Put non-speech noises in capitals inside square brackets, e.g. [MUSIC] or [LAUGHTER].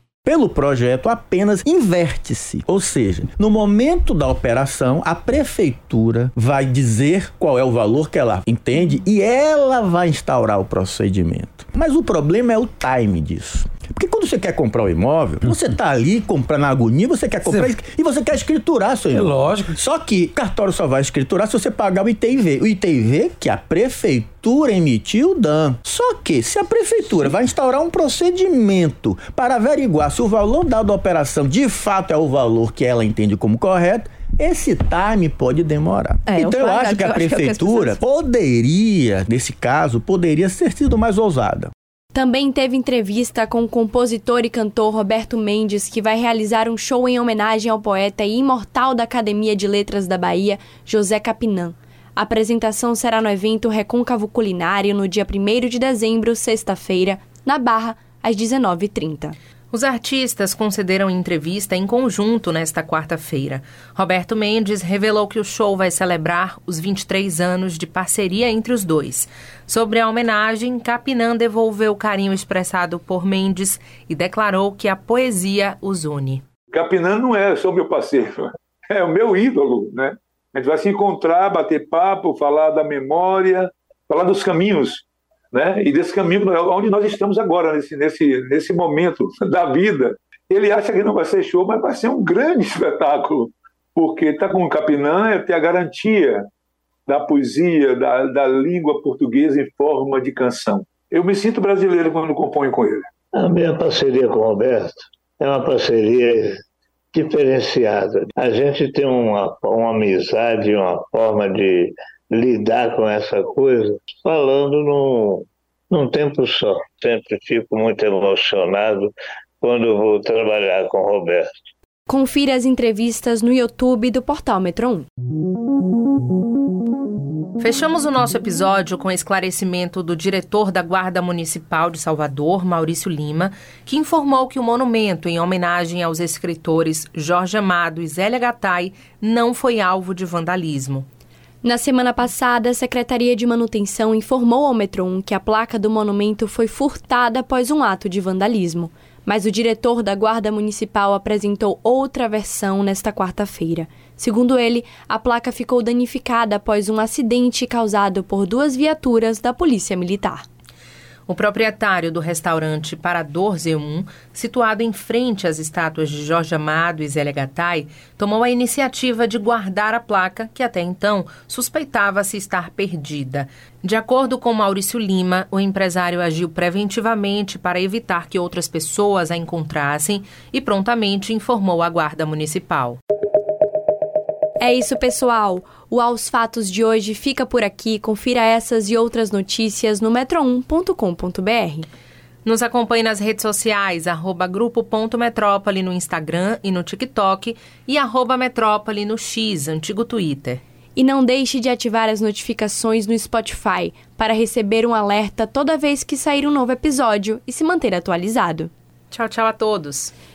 pelo projeto apenas inverte-se. Ou seja, no momento da operação, a prefeitura vai dizer qual é o valor que ela entende e ela vai instaurar o procedimento. Mas o problema é o time disso. Porque você quer comprar o um imóvel, você tá ali comprando a agonia, você quer comprar você... e você quer escriturar seu é imóvel. É lógico. Só que o cartório só vai escriturar se você pagar o ITV. O ITV que a prefeitura emitiu o DAN. Só que se a prefeitura vai instaurar um procedimento para averiguar se o valor dado à operação de fato é o valor que ela entende como correto, esse time pode demorar. É, então eu, acho que a prefeitura que pessoas... poderia, nesse caso, poderia ter sido mais ousada. Também teve entrevista com o compositor e cantor Roberto Mendes, que vai realizar um show em homenagem ao poeta e imortal da Academia de Letras da Bahia, José Capinã. A apresentação será no evento Recôncavo Culinário no dia 1 de dezembro, sexta-feira, na Barra, às 19h30. Os artistas concederam entrevista em conjunto nesta quarta-feira. Roberto Mendes revelou que o show vai celebrar os 23 anos de parceria entre os dois. Sobre a homenagem, Capinã devolveu o carinho expressado por Mendes e declarou que a poesia os une. Capinã não é só meu parceiro, [LAUGHS] é o meu ídolo, né? A gente vai se encontrar, bater papo, falar da memória, falar dos caminhos né? E desse caminho onde nós estamos agora nesse nesse nesse momento [LAUGHS] da vida. Ele acha que não vai ser show, mas vai ser um grande [LAUGHS] espetáculo, porque está com o Capinã ter a garantia da poesia, da, da língua portuguesa em forma de canção. Eu me sinto brasileiro quando componho com ele. A minha parceria com o Roberto é uma parceria diferenciada. A gente tem uma, uma amizade, uma forma de lidar com essa coisa falando num, num tempo só. Sempre fico muito emocionado quando vou trabalhar com o Roberto. Confira as entrevistas no YouTube do Portal Metro 1. Fechamos o nosso episódio com esclarecimento do diretor da Guarda Municipal de Salvador, Maurício Lima, que informou que o monumento em homenagem aos escritores Jorge Amado e Zélia Gattai não foi alvo de vandalismo. Na semana passada, a Secretaria de Manutenção informou ao Metron que a placa do monumento foi furtada após um ato de vandalismo. Mas o diretor da Guarda Municipal apresentou outra versão nesta quarta-feira. Segundo ele, a placa ficou danificada após um acidente causado por duas viaturas da Polícia Militar. O proprietário do restaurante Parador Z1, situado em frente às estátuas de Jorge Amado e Zélia Gattai, tomou a iniciativa de guardar a placa, que até então suspeitava-se estar perdida. De acordo com Maurício Lima, o empresário agiu preventivamente para evitar que outras pessoas a encontrassem e prontamente informou a Guarda Municipal. É isso, pessoal. O Aos Fatos de hoje fica por aqui. Confira essas e outras notícias no metro1.com.br. Nos acompanhe nas redes sociais, arroba grupo.metrópole no Instagram e no TikTok e arroba metrópole no X, antigo Twitter. E não deixe de ativar as notificações no Spotify para receber um alerta toda vez que sair um novo episódio e se manter atualizado. Tchau, tchau a todos.